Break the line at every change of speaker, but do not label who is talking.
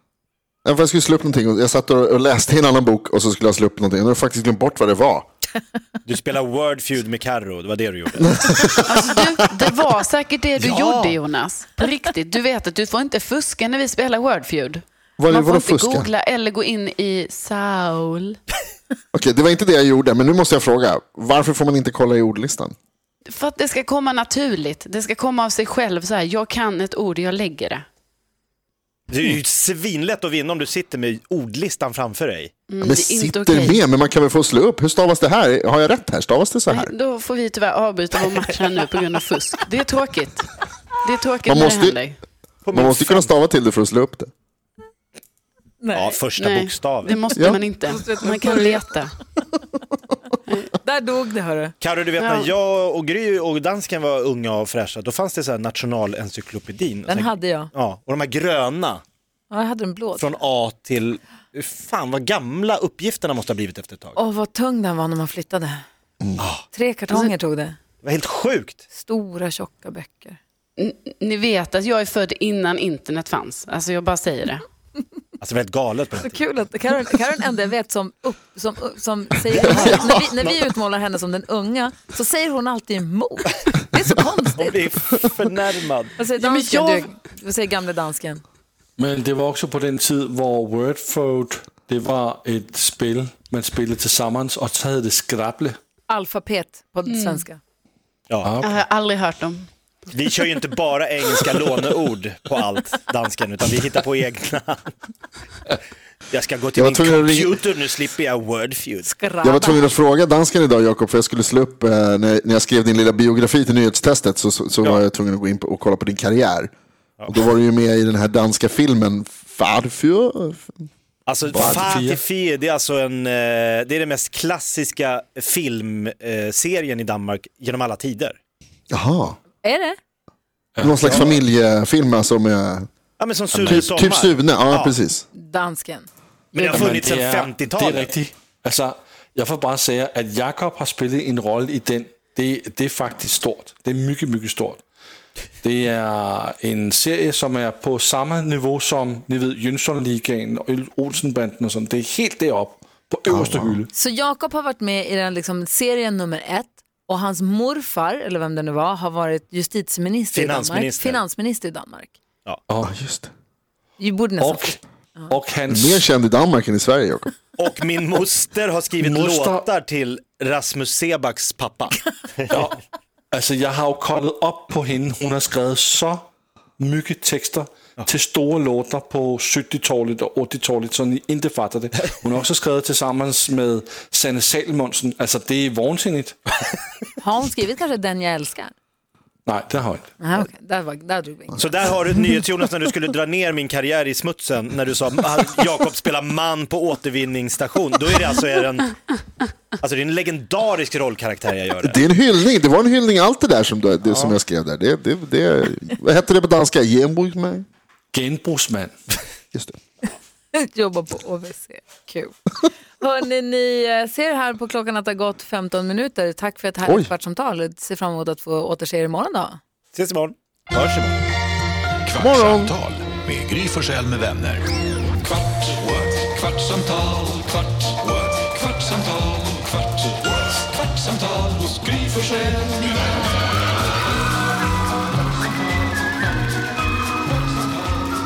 Ja, för Jag skulle slå upp någonting. och Jag satt och och läste i en annan bok och så skulle jag slå upp någonting. Och jag har faktiskt glömt bort vad det var.
Du spelar Word Feud med Carro, det var det du gjorde.
Alltså, du, det var säkert det du gjorde Jonas. På riktigt. Du vet att du får inte fuska när vi spelar Wordfeud.
Vad-
Man får
vadå
inte
fuska?
googla eller gå in i Saul.
Okej, det var inte det jag gjorde, men nu måste jag fråga. Varför får man inte kolla i ordlistan?
För att det ska komma naturligt. Det ska komma av sig själv. Så här, jag kan ett ord, jag lägger det. Mm,
Det är ju svinlätt att vinna om du sitter med ordlistan framför dig.
Mm,
det
men
är inte
sitter
okej.
med, men man kan väl få slå upp. Hur stavas det här? Har jag rätt här? Stavas det så
Nej,
här?
då får vi tyvärr avbryta vår match här nu på grund av fusk. Det är tråkigt. Det är tråkigt
Man
när
måste
det
ju-
händer.
På
Man
min
måste ju kunna stava till det för att slå upp det.
Ja, första
Nej, Det
bokstaven.
måste
Ja.
man inte. Man kan leta.
Där dog det hörru.
Carro, du vet
Ja.
när jag och Gry och dansken var unga och fräscha, då fanns det så här nationalencyklopedin.
Den
Så här-
hade jag.
Ja, och de här gröna,
Ja, jag hade en blå.
från A till... Fan vad gamla uppgifterna måste ha blivit efter ett tag.
Åh, vad tung den var när man flyttade. Mm. Tre kartonger tog det.
Det var helt sjukt.
Stora tjocka böcker.
N- Ni vet att jag är född innan internet fanns. Alltså jag bara säger det.
Alltså det var helt galet på den
Så
tiden.
kul att Karin, Karin är enda jag vet som, upp, som, upp, som säger när, vi, när vi utmålar henne som den unga så säger hon alltid emot. Det är så
Hon
konstigt.
blir förnärmad.
Vad säger
Ja, men
dansken?
jag-
Du, vad säger gamle dansken?
Men det var också på den tid, hvor Wordfeud, det var ett spel, man spelade tillsammans och så hette det Skrabble.
Alfabet på svenska.
Ja.
Jag har aldrig hört om.
Vi kör ju inte bara engelska låneord på allt, dansken, utan vi hittar på egna. Jag ska gå till
Jag
min
var tvungen att ringa-
computer, nu slipper jag wordfeud.
Jag var
Grabbar.
tvungen att fråga dansken idag, Jakob, för jag skulle slå upp, eh, när, när jag skrev din lilla biografi till nyhetstestet, så, så, så var jag tvungen att gå in på, och kolla på din karriär. Och då var du ju med i den här danska filmen Farfur.
Alltså
Bara Fie.
Fatifie, det är alltså en, eh, det är den mest klassiska filmserien i Danmark genom alla tider.
Jaha,
Är det?
någon slags familjefilm alltså med...
Ja men som Sune i
Typ,
sommar.
typ Sune, ja,
Ja.
precis.
Dansken.
Men det har
Men
funnits
det er-
sedan
Det er
50-talet.
rigtigt. Altså, jeg får bare sige, at Jakob har spillet en rolle i den. Det, det er faktisk stort. Det er mygge, mygge stort. Det er en serie, som er på samme niveau som, ni ved, Jønssonligaen og Olsenbanden og sådan. Det er helt deroppe på øverste hylde.
Så Jakob har varit med i den liksom, serien nummer ett och hans morfar, eller vem det nu var, har varit justitieminister i Danmark.
Finansminister.
Finansminister i Danmark.
Ja, just det.
Vi borde nästan...
Og, og hans...
Mer känd i Danmark än i Sverige, Jakob.
Och min moster har skrivit
Moster-
låtar till Rasmus Sebaks pappa.
Ja, altså, jeg har jo kollet op på hende. Hun har skrevet så mygge tekster til store låter på 70-tallet og 80-tallet, så I ikke fatter det. Hun har også skrevet til sammen med Sanne Salmonsen. Altså, det er vognsindigt.
Har hon skrivit kanske Den jag älskar?
Nej, det har jeg ikke.
Nej, okej. Där, var, där drog vi in.
Så där har du ett NyhetsJonas när du skulle dra ner min karriär i smutsen när du sa att Jakob spelar man på återvinningsstation. Då är det alltså är en, alltså det är en legendarisk rollkaraktär jag gör. Där.
Det är en hyllning, det var en hyllning, allt det där som, du, det, som jag skrev där. Det, det, det, vad hette det på danska? Genburg mig?
Genbrugsmand.
Just det.
Jobba på OVC. Kul. Hörrni, ni eh, ser här på klockan att det har gått 15 minuter. Tack för ett
Oj.
härligt kvartssamtal. Ser fram emot att få återse er imorgon då.
Ses imorgon. Hörs imorgon.
Kvartsamtal med Gry Forssell med vänner. Kvart, what? kvartsamtal, kvart, what? kvartsamtal, kvart, what? kvartsamtal hos Gry Forssell med vänner.